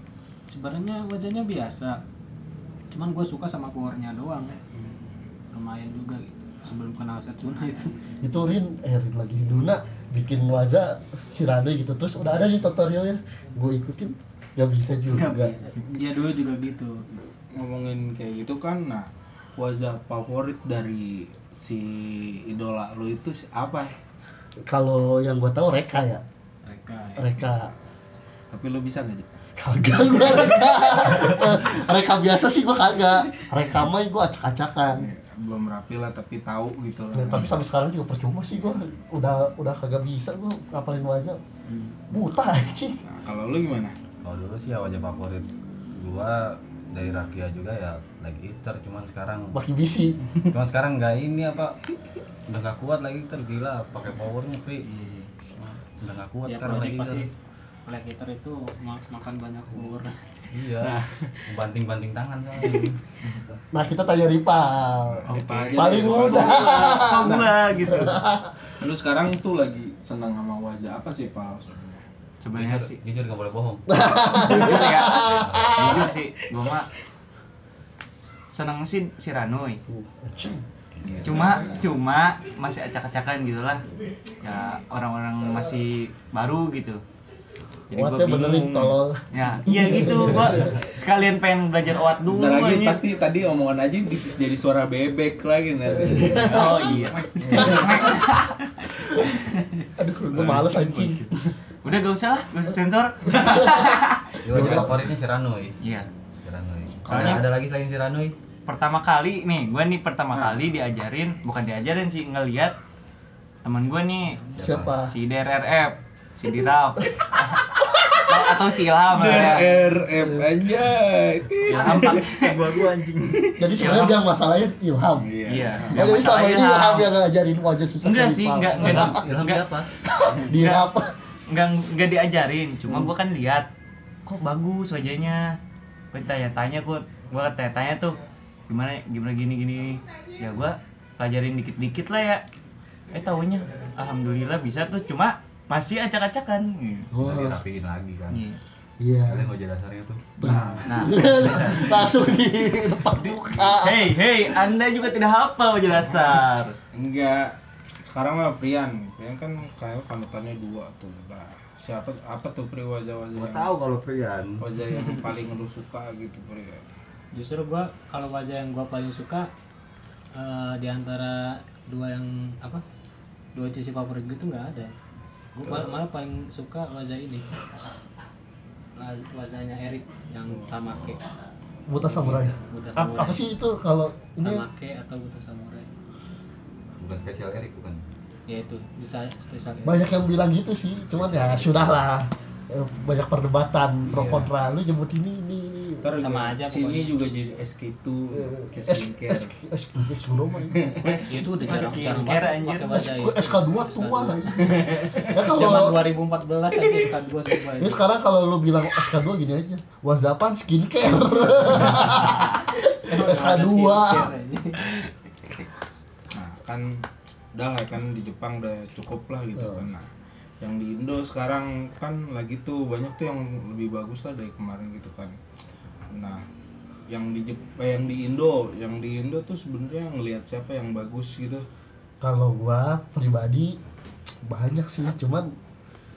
sebenarnya wajahnya biasa cuman gua suka sama powernya doang lumayan juga gitu sebelum kenal Setsuna itu itu Rin eh Rin lagi Duna bikin waza sirane gitu terus udah ada nih tutorialnya gue ikutin gak bisa juga Nggak bisa. dia dulu juga gitu ngomongin kayak gitu kan nah wajah favorit dari si idola lu itu si- apa? kalau yang gue tahu Reka ya mereka ya. Reka Tapi lu bisa nggak? Dik? kagak gue Reka Eh, Reka biasa sih gue kagak Reka mah gue acak-acakan Ya, Belum rapi lah tapi tahu gitu lah. Ya, tapi sampai sekarang juga percuma sih gue udah udah kagak bisa gue ngapalin waza Hmm. buta anjing Nah, kalau lu gimana? Kalau dulu sih ya wajah favorit gua dari rakia juga ya lagi iter cuman sekarang makin bisi cuman sekarang nggak ini apa udah nggak kuat lagi iter gila pakai powernya Pri udah nggak kuat ya sekarang Hmm. kalau lagi dia pasti iter oleh hater itu ma- makan banyak bubur iya banting banting tangan kan. Iya soalnya nah kita tanya rival Apa aja paling deh, mudah. kok gua gitu Lu sekarang tuh lagi senang sama wajah apa sih, Pak? sebenarnya jujur sih jujur nggak boleh bohong jujur ya jujur sih gua mah seneng sih si Ranui Iya. cuma cuma masih acak-acakan gitu lah ya orang-orang masih baru gitu Jadi gua Oatnya benerin bingung. tolol. Ya, iya gitu. Gua sekalian pengen belajar oat dulu. Bentar lagi anjing. pasti tadi omongan aja di- jadi suara bebek lagi nanti. Oh iya. Aduh, Nah, gue males anjing. Udah gak usah lah, gak usah sensor. Gue favoritnya si Ranui. Iya. Si Ranui. Soalnya- Ada, ada lagi selain si Ranui? Pertama kali nih, gue nih pertama kali diajarin, bukan diajarin sih ngeliat teman gue nih Siapa? si DRRF, si Diraf. Atau- atau si Ilham lah ya. Iya. DRM aja. Ilham pakai Gua gua anjing. Jadi sebenarnya yang masalahnya Ilham. Iya. Oh, jadi selama ini Ilham yang ngajarin wajah susah. Enggak dari sih, Pang. enggak enggak Ilham enggak siapa? Di enggak. apa? nggak nggak diajarin cuma gua kan lihat kok bagus wajahnya gue tanya-tanya gue gua tanya-tanya tuh gimana gimana gini gini ya gua pelajarin dikit-dikit lah ya eh tahunya alhamdulillah bisa tuh cuma masih acak-acakan Oh, Udah dirapiin lagi kan. Iya. Iya. Kalian wajah dasarnya tuh. nah bisa. Langsung di depan muka. hey hey anda juga tidak hafal wajah dasar Enggak. Sekarang mah Prian. Prian kan kayak panutannya dua tuh. Nah, siapa apa tuh Pri wajah-wajah Gua yang- tahu kalau Prian. wajah yang paling lu suka gitu Pri. Justru gua kalau wajah yang gua paling suka eh, di antara dua yang apa? Dua sisi favorit gitu nggak ada. Gua mal- malah paling suka wajah ini. Waj- Wajahnya Erik yang tamake. Buta samurai. Buta Ap- samurai. Apa sih itu kalau ini? Tamake atau buta samurai. Bukan spesial Erik bukan. Ya itu bisa spesial. ya. Erik. Banyak yang bilang gitu sih, cuman ya sudah lah. Eh, Banyak perdebatan pro Iya. kontra. Lu jemput ini, ini, ini. Ntar Sama juga- aja sini pokoknya. juga jadi SK2 Eh, kayak S skincare. S S S Guroma ini. Wes Ya itu udah Mas, jarang-jarang banget skincare, anjir. pakai S- wajah Iya, itu. SK2 tua SK2. lagi. Ya Zaman kalau 2014 aja SK2 sumpah. Ya sekarang kalau lu bilang SK2 gini aja. Wazapan skincare. Iya. Emang ada SK2. skincare, anjing. Nah, kan udah lah kan di Jepang udah cukup lah gitu Eh. Hmm. kan. Nah, yang di Indo sekarang kan lagi tuh banyak tuh yang lebih bagus lah dari kemarin gitu kan. Nah, yang di Jep- eh, yang di Indo, yang di Indo tuh sebenarnya ngelihat siapa yang bagus gitu. kalau gua pribadi banyak sih cuman